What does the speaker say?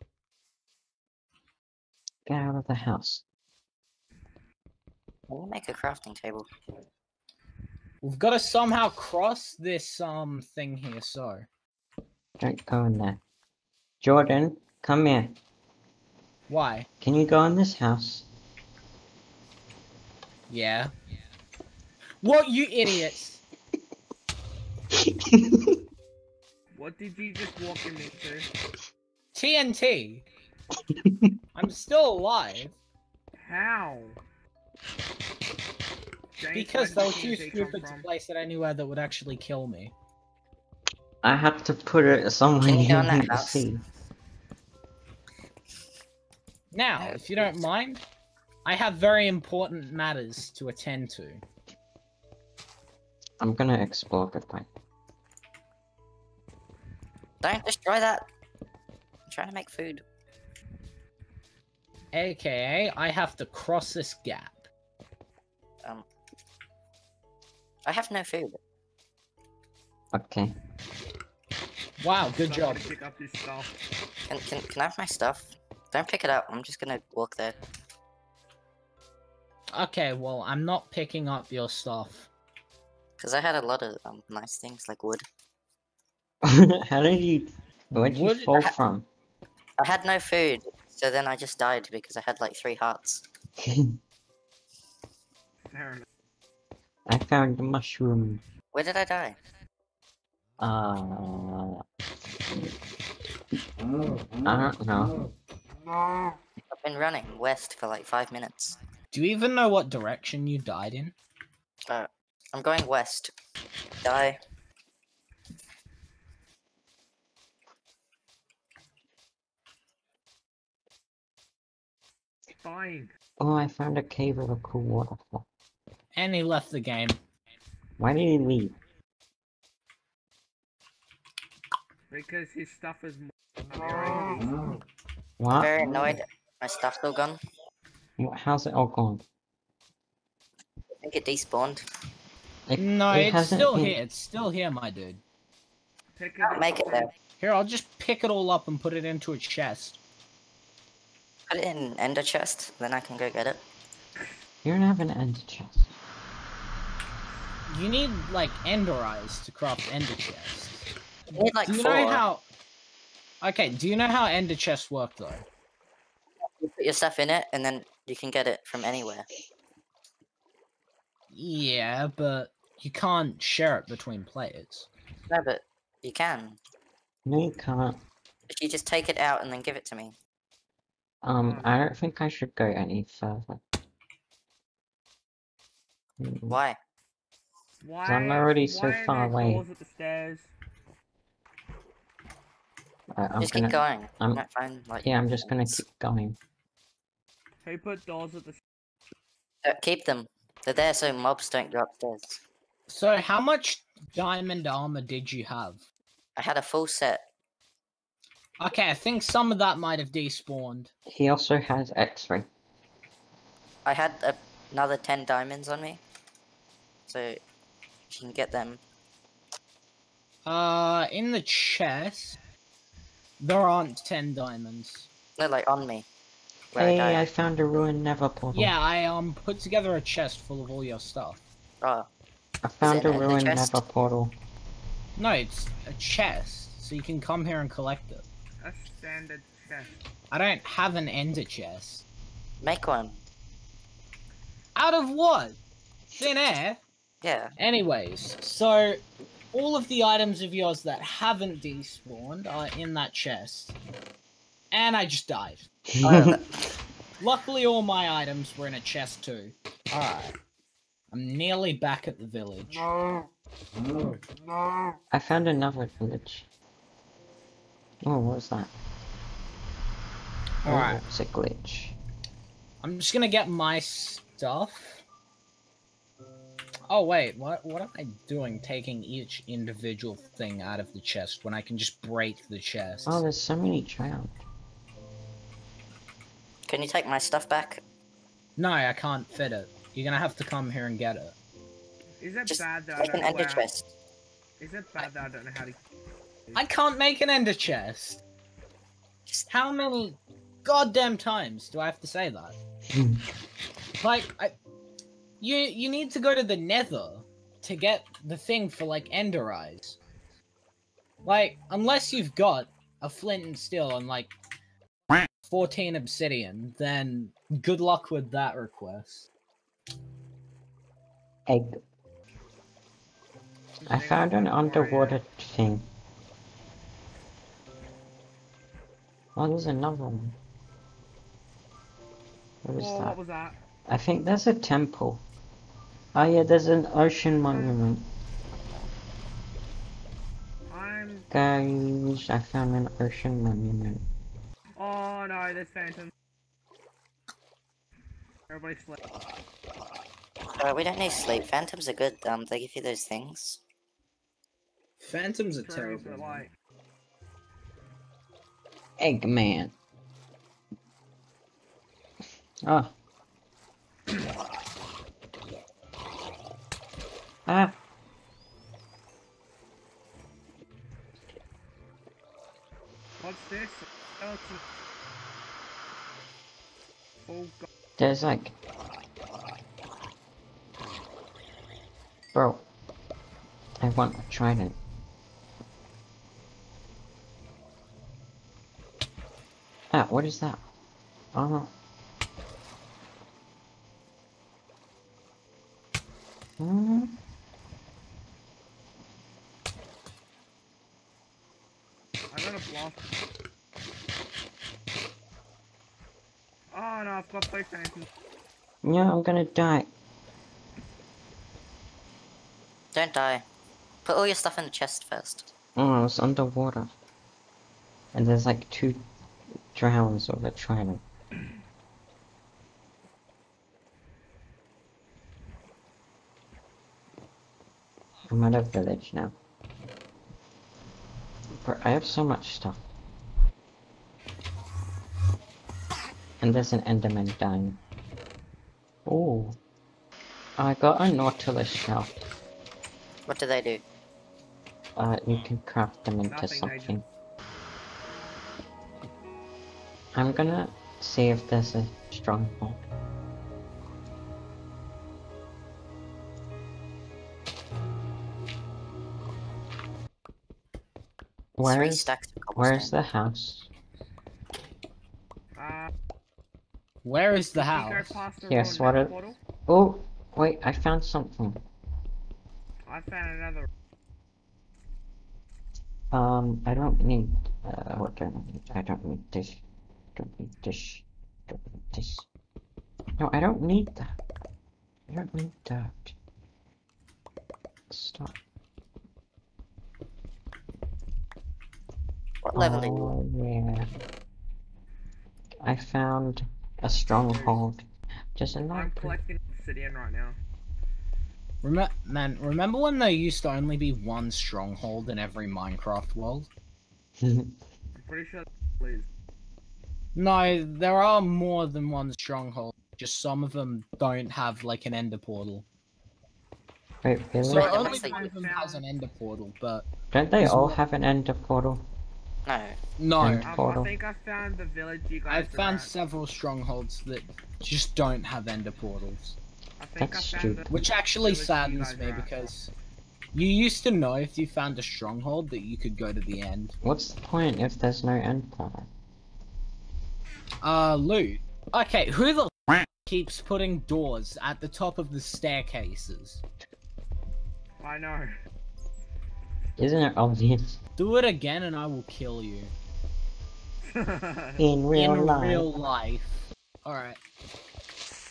Get out of the house. Let me make a crafting table. we've got to somehow cross this um thing here, so. Don't go in there. Jordan, come here. Why? Can you go in this house? Yeah. What, you idiots? What did you just walk him into? TNT. I'm still alive. How? James, Because where they were too stupid to from? place it anywhere that would actually kill me. I have to put it somewhere Can you you go in that need to see. Now, if you don't mind, I have very important matters to attend to. I'm gonna explore goodbye. Don't destroy that. I'm trying to make food. AKA, I have to cross this gap. Um, I have no food. Okay. Wow, good Somebody job. Pick up this stuff. Can, can, can I have my stuff? Don't pick it up. I'm just gonna walk there. Okay, well, I'm not picking up your stuff. Because I had a lot of um, nice things like wood. How did you? Where'd you Would- fall from? I had no food, so then I just died because I had like three hearts. I found a mushroom. Where did I die? Uh, I don't know. I've been running west for like five minutes. Do you even know what direction you died in? I'm going west. Die. Dying. Oh, I found a cave with a cool waterfall. And he left the game. Why did he leave? Because his stuff is more. What? Very annoyed. My stuff's all gone. How's it all gone? I think it despawned. It, No, it it's still been- here. It's still here, my dude. Pick Can't up make it there. Here, I'll just pick it all up and put it into a chest. Put it in ender chest, then I can go get it. You don't have an ender chest. You need like ender eyes to craft ender chests. You need like do you four. know how? Okay, do you know how ender chests work though? You put your stuff in it, and then you can get it from anywhere. Yeah, but you can't share it between players. No, but you can. No, you can't. If you just take it out and then give it to me. Um, I don't think I should go any further. Mm, Why? Why? I'm already so why are far there away. doors at the stairs? I- I'm just gonna. keep going. You I'm- might find like. Yeah, I'm just gonna keep going. Who put doors at the? Uh, keep them. They're there so mobs don't go upstairs. So, how much diamond armor did you have? I had a full set. Okay, I think some of that might have despawned. He also has X-ray. I had a, another ten diamonds on me. So you can get them. Uh, in the chest, there aren't ten diamonds. No, like on me. Where I Hey. I found a ruined nether portal. Yeah, I um put together a chest full of all your stuff. Oh, I found a in the ruined nether portal. No, it's a chest, so you can come here and collect it. A standard chest. I don't have an ender chest. make one. Out of what? Thin air? Yeah. Anyways, so all of the items of yours that haven't despawned are in that chest. And I just died. Luckily, all my items were in a chest too. Alright. I'm nearly back at the village. No, no. I found another village. Oh, what was that? Oh, Alright. it's a glitch. I'm just gonna get my stuff. Oh wait, what what am I doing taking each individual thing out of the chest when I can just break the chest? Oh, there's so many drowned. Can you take my stuff back? No, I can't fit it. You're gonna have to come here and get it. Is it Just bad that I don't an know ender chest. Is it bad that I don't know how to? I can't make an ender chest. Just How many goddamn times do I have to say that? Like, I, you you need to go to the Nether to get the thing for like Ender Eyes. Like, unless you've got a flint and steel and like fourteen obsidian, then good luck with that request. Egg. I found an underwater thing. Oh, there's another one. What is Whoa, that? what was that? I think there's a temple. Oh yeah, there's an ocean monument. I'm. Guys, I found an ocean monument. Oh no, there's phantoms. Everybody sleep. Uh, we don't need sleep. Phantoms are good. Um, they give you those things. Phantoms are Trees terrible. Eggman. Oh. ah. What's this? Oh god. There's like. Bro. I want a trident. Ah, what is that? Oh. Hmm. I got a blast. Oh no, I've got both phantoms. Yeah, I'm gonna die. Don't die. Put all your stuff in the chest first. Oh, I was underwater. And there's like two drowns of a trident. I'm at a village now. But I have so much stuff. And there's an Enderman dying. Oh. I got a Nautilus shell. What do they do? Uh, you can craft them into Nothing, something. I'm gonna see if there's a stronghold. Where is where is the house? Uh, where is the house? Yes, what are... Oh, wait, I found something. I found another... Um, I don't need... Uh, what do I need? I don't need this. Don't need this. Don't need this. No, I don't need that. I don't need that. Stop. What level are you? Oh, yeah. I found a stronghold. Just a note. I'm night. collecting obsidian right now. Rem- man, remember when there used to only be one stronghold in every Minecraft world? I'm pretty sure that's Liz. No, there are more than one stronghold. Just some of them don't have like an ender portal. Wait, really? So Like, only one of them has an ender portal, but Don't they all more- have an ender portal? No. no. And- Um, Portal. I think I found the village you guys I've found at. several strongholds that just don't have ender portals. I think That's I found stupid. Which actually saddens me are at. because you used to know if you found a stronghold that you could go to the end. What's the point if there's no end portal? Uh, loot. Okay, who the f- keeps putting doors at the top of the staircases? I know. Isn't it obvious? Do it again and I will kill you. In real life. In life. real life. Alright.